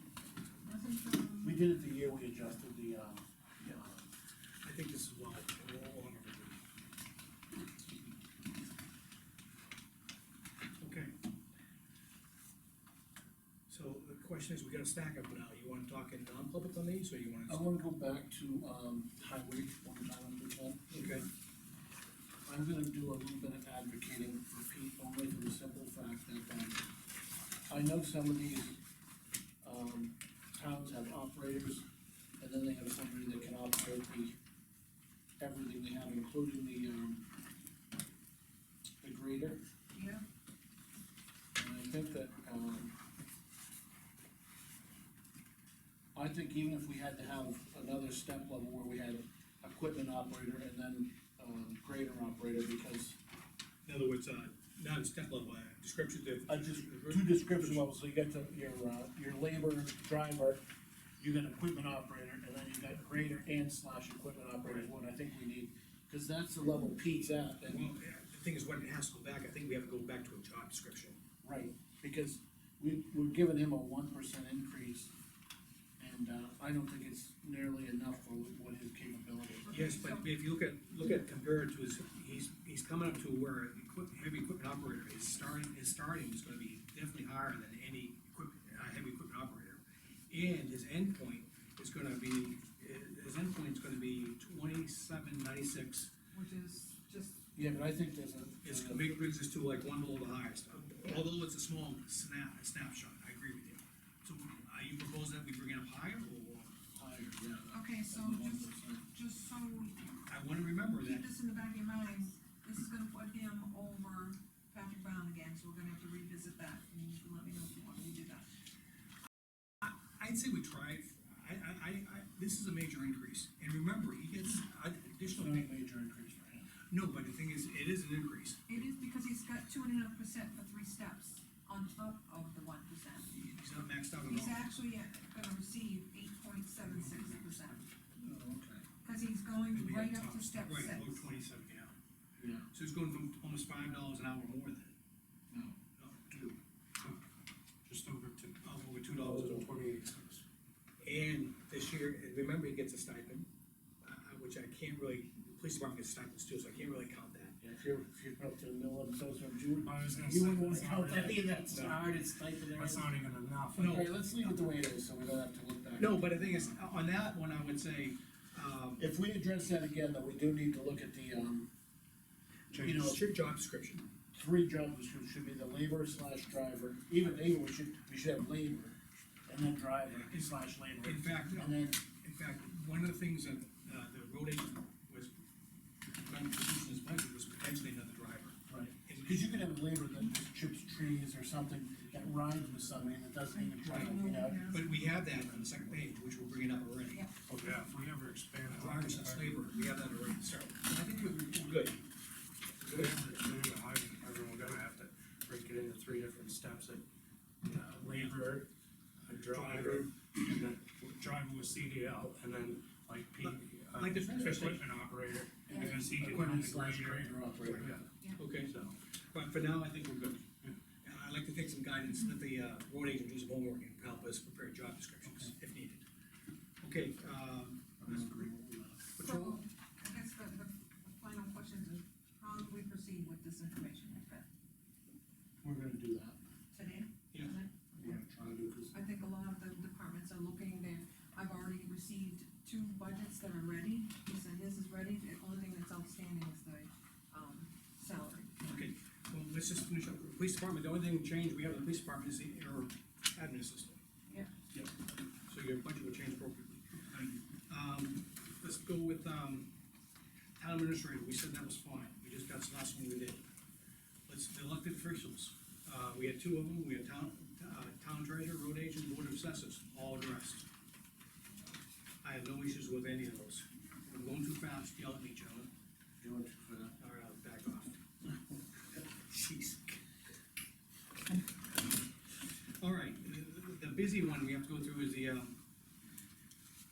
did it the year we adjusted the, um, um, I think this is well, well honorable. Okay. So the question is, we gotta stack up now, you wanna talk in non-public on these, or you I wanna? wanna go back to, um, highway, one time if we can. Okay. I'm gonna do a little bit of advocating for Pete, only for the simple fact that, um, I know some of these, um, towns have operators, and then they have somebody that can operate the, everything they have, including the, um, the grader. Yeah. And I think that, um, I think even if we had to have another step level where we had equipment operator and then, um, grader operator, because In other words, uh, not a step level, uh, descriptive. I just, two description levels, so you got the, your, uh, your labor driver, you got equipment operator, and then you got grader and slash equipment operator is what I think we need, cause that's the level Pete's at, and Well, yeah, the thing is, when it has to go back, I think we have to go back to a job description. Right, because we, we're giving him a one percent increase, and, uh, I don't think it's nearly enough for what his capability is. Yes, but if you look at, look at compared to his, he's, he's coming up to where equip, heavy equipment operator is starting, his starting is gonna be definitely higher than any equipment, uh, heavy equipment operator. And his endpoint is gonna be, eh, his endpoint's gonna be twenty-seven ninety-six. Which is just, Yeah, but I think there's a. It's, it brings us to like one below the highest, although it's a small snap, snapshot, I agree with you. So are you proposing that we bring it up higher, or, Higher, yeah. okay, so than the just, 1%. just so, I wanna remember that keep this in the back of your mind, this is gonna put him over Patrick Brown again, so we're gonna have to revisit that, and you can let me know if you want me to do that. I'd say we try, I, I, I, I, this is a major increase, and remember, he gets It's additional not a pay. major increase for him. No, but the thing is, it is an increase. It is because he's got two and a half percent for three steps on top of the one percent. He's not maxed out He's at all. actually uh, gonna receive eight point seven six percent, Oh, okay. cause he's going Maybe right at up top, to step Right, six. below twenty-seven, yeah. Yeah, So he's going from almost five dollars an hour more than, no, no, two. just over two. oh, over two dollars. and twenty-eight cents. And this year, remember, he gets a stipend, uh, uh, which I can't really, the police department gets stipends too, so I can't really count that. Yeah, If you're, if you're up to the middle of the social, you would. I was gonna You say, wouldn't wanna that's not count that really- either, that's No. hard, it's tight and that's everything. not even enough. No. Okay, let's leave it the way it is, so we don't have to look back. No, but the thing is, on that one, I would say, um, If we address that again, though, we do need to look at the, um, you know, it's your job description. three job descriptions should be the labor slash driver, even even we should, we should have labor, and then driver slash labor, In fact, and then, In fact, one of the things that, uh, the road agent was, trying to produce in his budget was potentially another driver. right. Cause you could have a labor that just chips trees or something that rides with somebody that doesn't even try, you know? But we have that on the second page, which we'll bring it up already. Yeah. Yeah, if we ever expand. it, Drivers and labor, we have that already, so I think we're, we're good. If we ever expand the highway department, we're gonna have to break it into three different steps, like, uh, labor, a driver, and then driver with CDL, and then like P. uh, Like the transfer station. Equipment operator, Yeah. because he can. Equipment slash grader Yeah, operator. Okay, so, but for now, I think we're good. And I'd like to take some guidance, let the, uh, road agent do some homework and help us prepare job descriptions if needed. Okay, um, that's great. So, Patrol? I guess the, the final question is, how do we proceed with this information we've got We're gonna do that. today? Yeah. We're gonna try to do, cause I think a lot of the departments are looking, they, I've already received two budgets that are ready, he said his is ready, the only thing that's outstanding is the, um, salary. Okay, well, let's just finish up. Police department, the only thing we changed, we have in the police department is the error admin system. Yeah. Yep. So your budget will change appropriately. Um, let's go with, um, town administrator, we said that was fine, we just, that's the last one we did. Let's, the elected officials, uh, we had two of them, we had town, uh, town treasurer, road agent, board of assessors, all addressed. I have no issues with any of those. If I'm going too fast, yell at me, gentlemen. do it for that. All right, I'll back off. Jeez. All right, the, the busy one we have to go through is the, um,